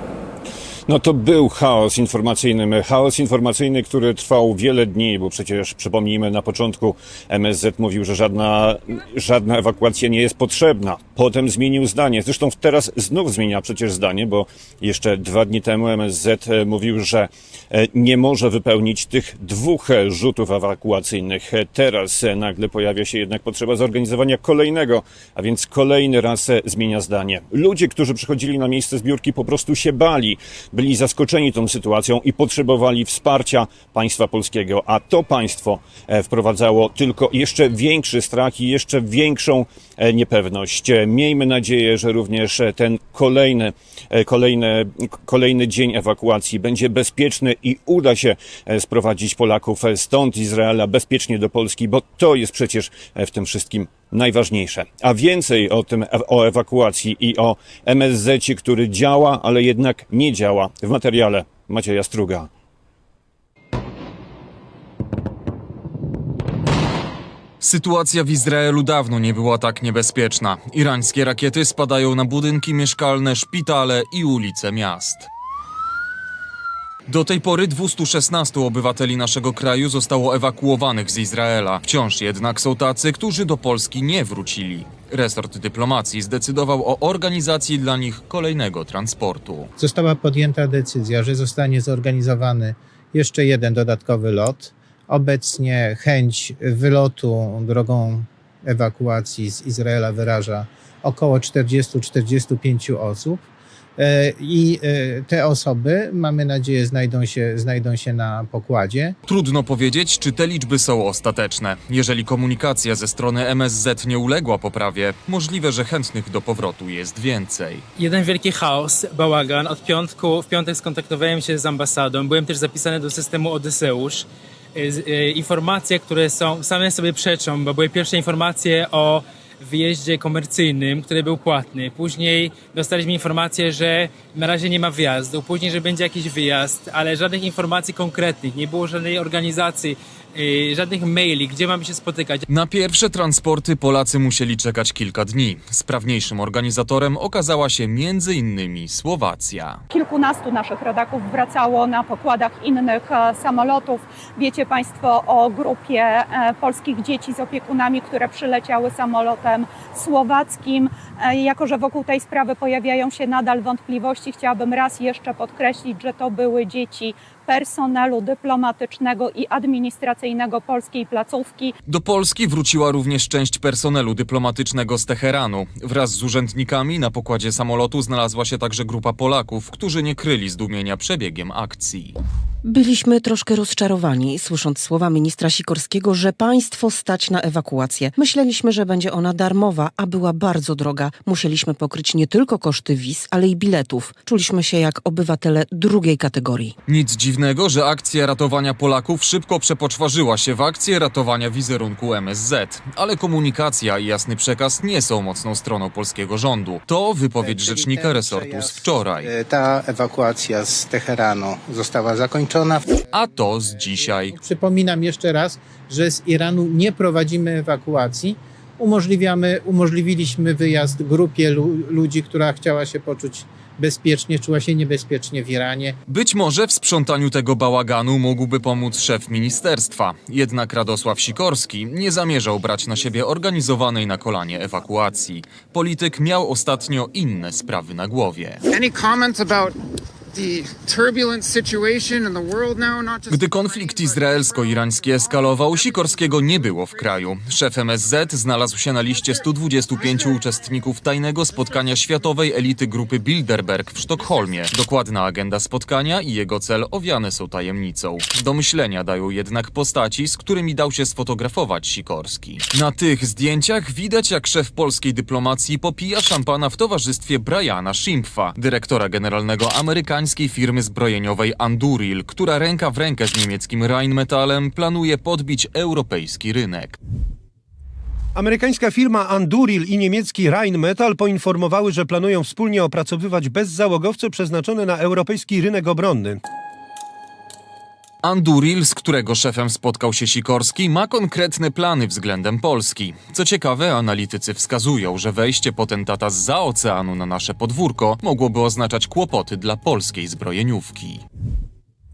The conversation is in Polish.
No to był chaos informacyjny. Chaos informacyjny, który trwał wiele dni, bo przecież przypomnijmy, na początku MSZ mówił, że żadna, żadna ewakuacja nie jest potrzebna. Potem zmienił zdanie. Zresztą teraz znów zmienia przecież zdanie, bo jeszcze dwa dni temu MSZ e, mówił, że e, nie może wypełnić tych dwóch e, rzutów ewakuacyjnych. Teraz nagle pojawia się jednak potrzeba zorganizowania kolejnego, a więc kolejny raz zmienia zdanie. Ludzie, którzy przychodzili na miejsce zbiórki, po prostu się bali, byli zaskoczeni tą sytuacją i potrzebowali wsparcia państwa polskiego, a to państwo e, wprowadzało tylko jeszcze większy strach i jeszcze większą e, niepewność. E, Miejmy nadzieję, że również ten kolejny, kolejny, kolejny dzień ewakuacji będzie bezpieczny i uda się sprowadzić Polaków stąd Izraela bezpiecznie do Polski, bo to jest przecież w tym wszystkim najważniejsze. A więcej o tym, o ewakuacji i o MSZ, który działa, ale jednak nie działa w materiale Macieja Struga. Sytuacja w Izraelu dawno nie była tak niebezpieczna. Irańskie rakiety spadają na budynki mieszkalne, szpitale i ulice miast. Do tej pory 216 obywateli naszego kraju zostało ewakuowanych z Izraela. Wciąż jednak są tacy, którzy do Polski nie wrócili. Resort dyplomacji zdecydował o organizacji dla nich kolejnego transportu. Została podjęta decyzja, że zostanie zorganizowany jeszcze jeden dodatkowy lot. Obecnie chęć wylotu drogą ewakuacji z Izraela wyraża około 40-45 osób. E, I e, te osoby, mamy nadzieję, znajdą się, znajdą się na pokładzie. Trudno powiedzieć, czy te liczby są ostateczne. Jeżeli komunikacja ze strony MSZ nie uległa poprawie, możliwe, że chętnych do powrotu jest więcej. Jeden wielki chaos, bałagan. Od piątku, w piątek skontaktowałem się z ambasadą. Byłem też zapisany do systemu Odyseusz. Y, Informacje, które są, same sobie przeczą, bo były pierwsze informacje o wyjeździe komercyjnym, który był płatny. Później dostaliśmy informację, że na razie nie ma wyjazdu, później, że będzie jakiś wyjazd, ale żadnych informacji konkretnych, nie było żadnej organizacji, y, żadnych maili, gdzie mamy się spotykać. Na pierwsze transporty Polacy musieli czekać kilka dni. Sprawniejszym organizatorem okazała się m.in. Słowacja. Kilkunastu naszych rodaków wracało na pokładach innych e, samolotów. Wiecie Państwo o grupie e, polskich dzieci z opiekunami, które przyleciały samolotem słowackim. E, Jako, że wokół tej sprawy pojawiają się nadal wątpliwości, chciałabym raz jeszcze podkreślić, że to były dzieci personelu dyplomatycznego i administracyjnego polskiej placówki. Do Polski wróciła również część personelu dyplomatycznego z Teheranu. Wraz z urzędnikami na pokładzie samolotu znalazła się także grupa Polaków, którzy nie kryli zdumienia przebiegiem akcji. Byliśmy troszkę rozczarowani, słysząc słowa ministra Sikorskiego, że państwo stać na ewakuację. Myśleliśmy, że będzie ona darmowa, a była bardzo droga. Musieliśmy pokryć nie tylko koszty wiz, ale i biletów. Czuliśmy się jak obywatele drugiej kategorii. Nic dziwnego, że akcja ratowania Polaków szybko przepoczwarzyła się w akcję ratowania wizerunku MSZ. Ale komunikacja i jasny przekaz nie są mocną stroną polskiego rządu. To wypowiedź rzecznika resortu z wczoraj. Ta ewakuacja z Teheranu została zakończona. A to z dzisiaj. Przypominam jeszcze raz, że z Iranu nie prowadzimy ewakuacji. Umożliwiamy, umożliwiliśmy wyjazd grupie lu- ludzi, która chciała się poczuć bezpiecznie, czuła się niebezpiecznie w Iranie. Być może w sprzątaniu tego bałaganu mógłby pomóc szef ministerstwa. Jednak Radosław Sikorski nie zamierzał brać na siebie organizowanej na kolanie ewakuacji. Polityk miał ostatnio inne sprawy na głowie. Any comments about Gdy konflikt izraelsko-irański eskalował, Sikorskiego nie było w kraju. Szef MSZ znalazł się na liście 125 uczestników tajnego spotkania światowej elity grupy Bilderberg w Sztokholmie. Dokładna agenda spotkania i jego cel owiane są tajemnicą. Do myślenia dają jednak postaci, z którymi dał się sfotografować Sikorski. Na tych zdjęciach widać, jak szef polskiej dyplomacji popija szampana w towarzystwie Briana Schimpfa, dyrektora generalnego amerykańskiej firmy zbrojeniowej Anduril, która ręka w rękę z niemieckim Rheinmetallem planuje podbić europejski rynek. Amerykańska firma Anduril i niemiecki Rheinmetall poinformowały, że planują wspólnie opracowywać bezzałogowce przeznaczone na europejski rynek obronny. Anduril, z którego szefem spotkał się Sikorski, ma konkretne plany względem Polski. Co ciekawe, analitycy wskazują, że wejście potentata z oceanu na nasze podwórko mogłoby oznaczać kłopoty dla polskiej zbrojeniówki.